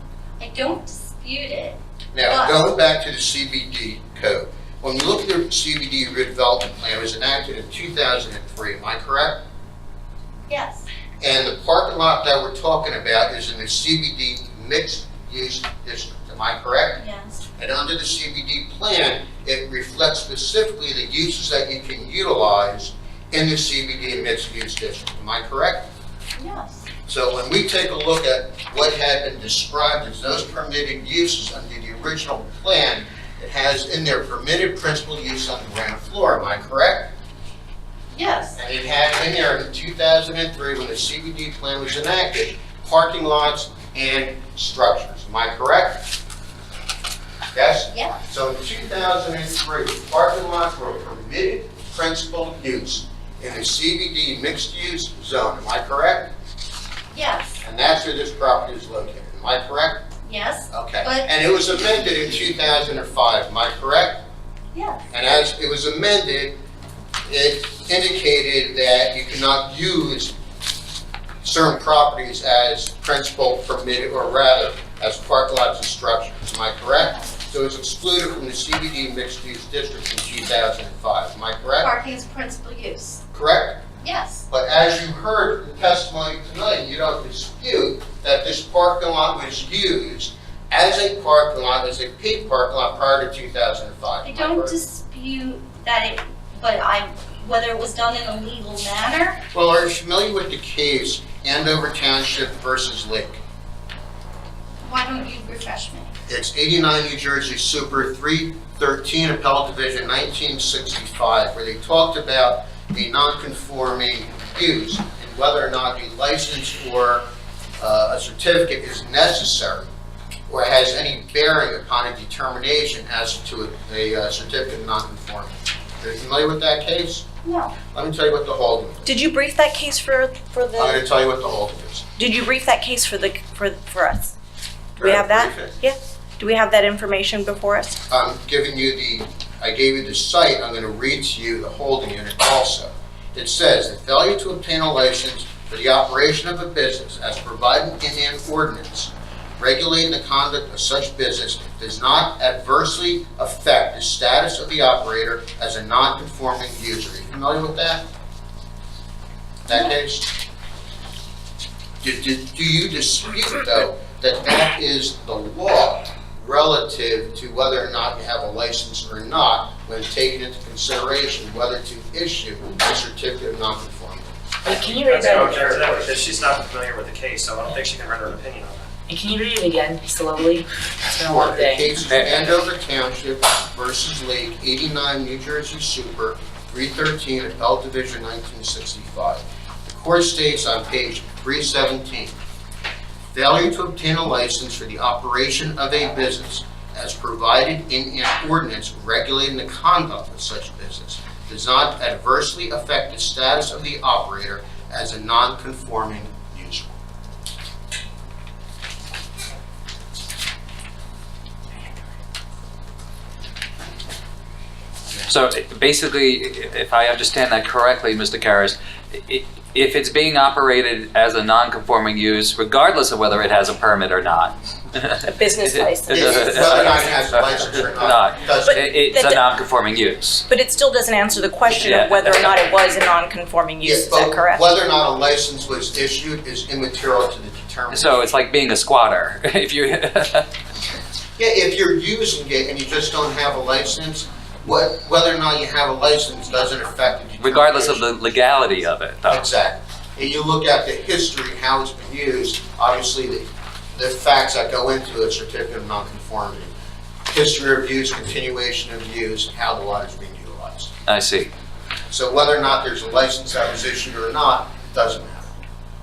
I don't dispute it. Now, But- going back to the CBD code, when you look at the CBD redevelopment plan, it was enacted in 2003, am I correct? Yes, And the parking lot that we're talking about is in the CBD mixed-use district, am I correct? yes, And under the CBD plan, it reflects specifically the uses that you can utilize in the CBD mixed-use district, am I correct? yes. So when we take a look at what had been described as those permitted uses under the original plan, it has in there permitted principal use on the ground floor, am I correct? Yes, And it had in there in 2003, when the CBD plan was enacted, parking lots and structures, am I correct? Yes? yes, So in 2003, parking lots were permitted principal use in a CBD mixed-use zone, am I correct? yes, And that's where this property is located, am I correct? yes, Okay. But- And it was amended in 2005, am I correct? yes, And as it was amended, it indicated that you cannot use certain properties as principal permitted, or rather, as park lots and structures, am I correct? So it's excluded from the CBD mixed-use district in 2005, am I correct? parking is principal use, Correct? yes, But as you heard from testimony tonight, you don't dispute that this parking lot was used as a parking lot, as a paid parking lot prior to 2005. I am don't correct? dispute that it, but I, whether it was done in a legal manner, Well, are you familiar with the case Andover Township versus Lake? why don't you refresh me? It's 89 New Jersey Super 313 Appellate Division 1965, where they talked about the non-conforming use and whether or not a license or uh, a certificate is necessary or has any bearing upon a determination as to a uh, certificate of non-conforming. Are you familiar with that case? No, Let me tell you what the holding is. Did you brief that case for, for I'm going the, to tell you what the holding is. did you brief that case for the, for, for us? Do we have that? Perfect. Yeah. Do we have that information before us? I'm giving you the, I gave you the site, I'm gonna read to you the holding unit also. It says, "The failure to obtain a license for the operation of a business as provided in an ordinance regulating the conduct of such business does not adversely affect the status of the operator as a non-conforming user." Are you familiar with that? That case? Do, do, do you dispute though that that is the law relative to whether or not you have a license or not when taking into consideration whether to issue a certificate of nonconformity? Wait, can you read That's that how it again? turns out, because she's not familiar with the case, so I don't think she can render an opinion on that. And can you read it again slowly? It's been a long For the day. case of Andover Township versus Lake, 89 New Jersey Super, 313, Appellate Division, 1965. The court states on page 317, "Failure to obtain a license for the operation of a business as provided in an ordinance regulating the conduct of such business does not adversely affect the status of the operator as a non-conforming user." So basically, if I understand that correctly, Mr. Karas, i- if it's being operated as a non-conforming use, regardless of whether it has a permit or not. A business license? Whether or not it has a license or not, does It- It's But- a non-conforming use. But it still doesn't answer the question Yeah. of whether or not it was a non-conforming use, Yes, is that but correct? Whether or not a license was issued is immaterial to the determination. So it's like being a squatter. If you, Yeah, if you're using it and you just don't have a license, what, whether or not you have a license doesn't affect the determination. regardless of the oh. legality of it, though. Exactly. And you look at the history, how it's been used, obviously the, the facts that go into a certificate of nonconformity. History of use, continuation of use, and how the lot is being utilized. I see. So whether or not there's a license that was issued or not, doesn't matter.